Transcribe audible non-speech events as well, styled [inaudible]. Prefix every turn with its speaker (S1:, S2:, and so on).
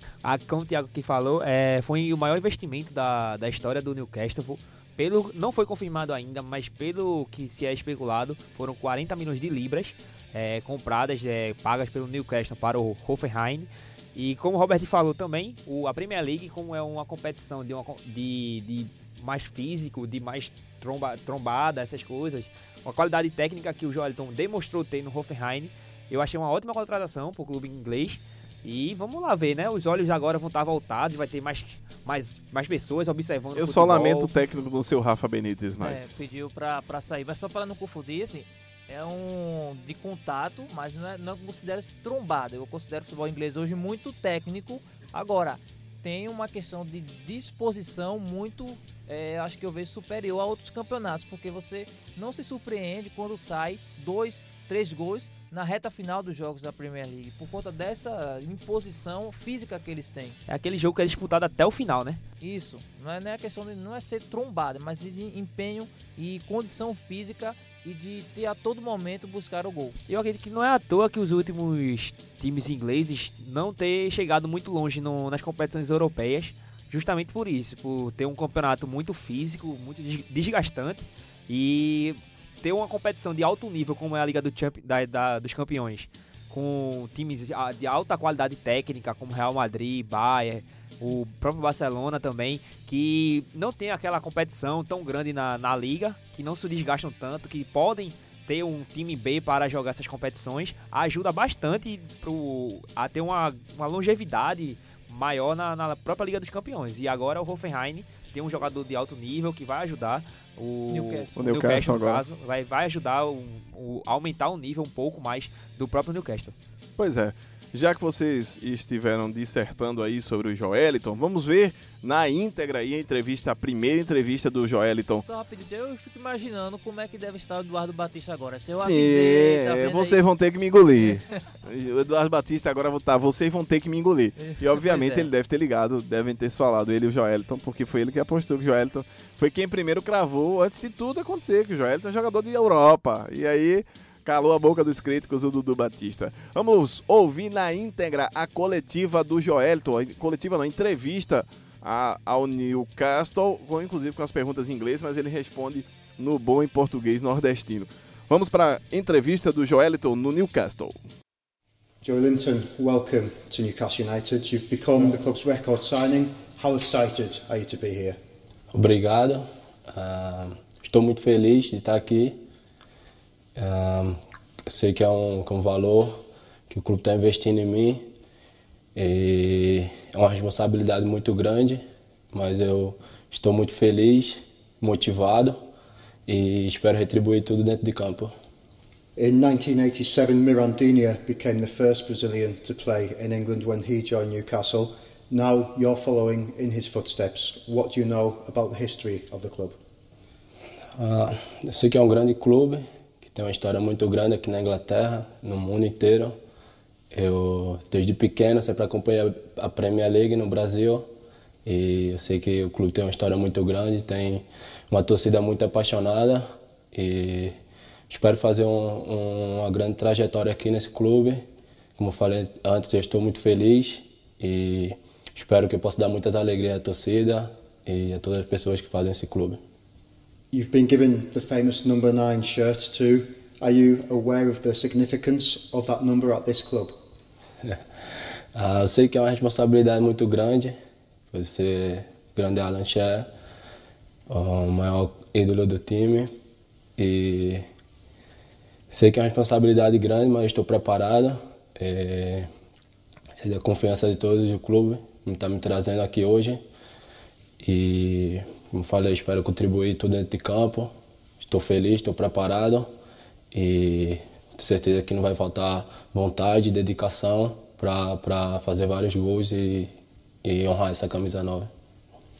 S1: a, como o Thiago que falou, é, foi o maior investimento da, da história do Newcastle. Pelo, não foi confirmado ainda, mas pelo que se é especulado, foram 40 milhões de libras é, compradas, é, pagas pelo Newcastle para o Hoffenheim. E como o Robert falou também, o, a Premier League, como é uma competição de, uma, de, de mais físico, de mais tromba, trombada, essas coisas, uma qualidade técnica que o Joelton demonstrou ter no Hoffenheim, eu achei uma ótima contratação para o clube inglês. E vamos lá ver, né? Os olhos agora vão estar voltados, vai ter mais, mais, mais pessoas observando o
S2: Eu só lamento o técnico do seu Rafa Benítez,
S3: É,
S2: mas
S3: pediu pra, pra sair, mas só para não confundir, assim, é um de contato, mas não, é, não considero trombada. Eu considero o futebol inglês hoje muito técnico. Agora, tem uma questão de disposição muito, é, acho que eu vejo superior a outros campeonatos, porque você não se surpreende quando sai dois, três gols na reta final dos jogos da Premier League, por conta dessa imposição física que eles têm.
S1: É aquele jogo que é disputado até o final, né?
S3: Isso, não é, não é questão de não é ser trombada, mas de empenho e condição física e de ter a todo momento buscar o gol.
S1: Eu acredito que não é à toa que os últimos times ingleses não ter chegado muito longe no- nas competições europeias, justamente por isso, por ter um campeonato muito físico, muito des- desgastante e ter uma competição de alto nível como é a Liga do da- da- dos Campeões, com times de alta qualidade técnica como Real Madrid, Bayern, o próprio Barcelona também, que não tem aquela competição tão grande na, na liga, que não se desgastam tanto, que podem ter um time B para jogar essas competições. Ajuda bastante pro, a ter uma, uma longevidade maior na, na própria Liga dos Campeões. E agora o Hoffenheim tem um jogador de alto nível que vai ajudar o
S3: Newcastle.
S2: O Newcastle
S1: no caso, vai, vai ajudar o, o- a aumentar o nível um pouco mais do próprio Newcastle.
S2: Pois é. Já que vocês estiveram dissertando aí sobre o Joeliton, vamos ver na íntegra aí a entrevista, a primeira entrevista do Joeliton.
S3: Só rapidinho, eu fico imaginando como é que deve estar o Eduardo Batista agora. Seu
S2: Sim,
S3: avisei, tá
S2: é, vocês
S3: aí?
S2: vão ter que me engolir. [laughs] o Eduardo Batista agora vou tá, vocês vão ter que me engolir. E obviamente
S3: é.
S2: ele deve ter ligado, devem ter se falado, ele e o Joeliton, porque foi ele que apostou que o Joeliton foi quem primeiro cravou, antes de tudo acontecer, que o Joeliton é jogador de Europa. E aí calou a boca dos críticos o Dudu Batista. Vamos ouvir na íntegra a coletiva do Joeliton, a coletiva não, a entrevista a- ao Newcastle, com, inclusive com as perguntas em inglês, mas ele responde no bom em português nordestino. Vamos para a entrevista do Joeliton no Newcastle.
S4: Joe Linton, welcome to Newcastle United. You've become the club's record signing. How excited are you to be here?
S5: Obrigado. Ah, estou muito feliz de estar aqui. Eu sei que é um, que é um valor que o clube está investindo em mim. E é uma responsabilidade muito grande, mas eu estou muito feliz, motivado e espero retribuir tudo dentro de campo.
S4: In 1987, Mirandinha became the first Brazilian to play in England when he joined Newcastle. Now you're following in his footsteps. What do you know about the history of the club?
S5: Ah, eu sei que é um grande clube, tem uma história muito grande aqui na Inglaterra, no mundo inteiro. Eu, desde pequeno, sempre acompanhei a Premier League no Brasil. E eu sei que o clube tem uma história muito grande, tem uma torcida muito apaixonada. E espero fazer um- um- uma grande trajetória aqui nesse clube. Como falei antes, eu estou muito feliz e espero que eu possa dar muitas alegrias à torcida e a todas as pessoas que fazem esse clube.
S4: You've been given the famous number nine shirt too. Are you aware of the significance of that number at this club? [laughs]
S5: Ah, eu sei que é uma responsabilidade muito grande, ser grande Alan Shearer, o maior ídolo do time. E sei que é uma responsabilidade grande, mas estou preparado. É, sei da confiança de todos do clube, está me trazendo aqui hoje. E, como falei, espero contribuir tudo dentro de campo. Estou feliz, estou preparado e tenho certeza que não vai faltar vontade e dedicação para fazer vários gols e, e honrar essa camisa nova.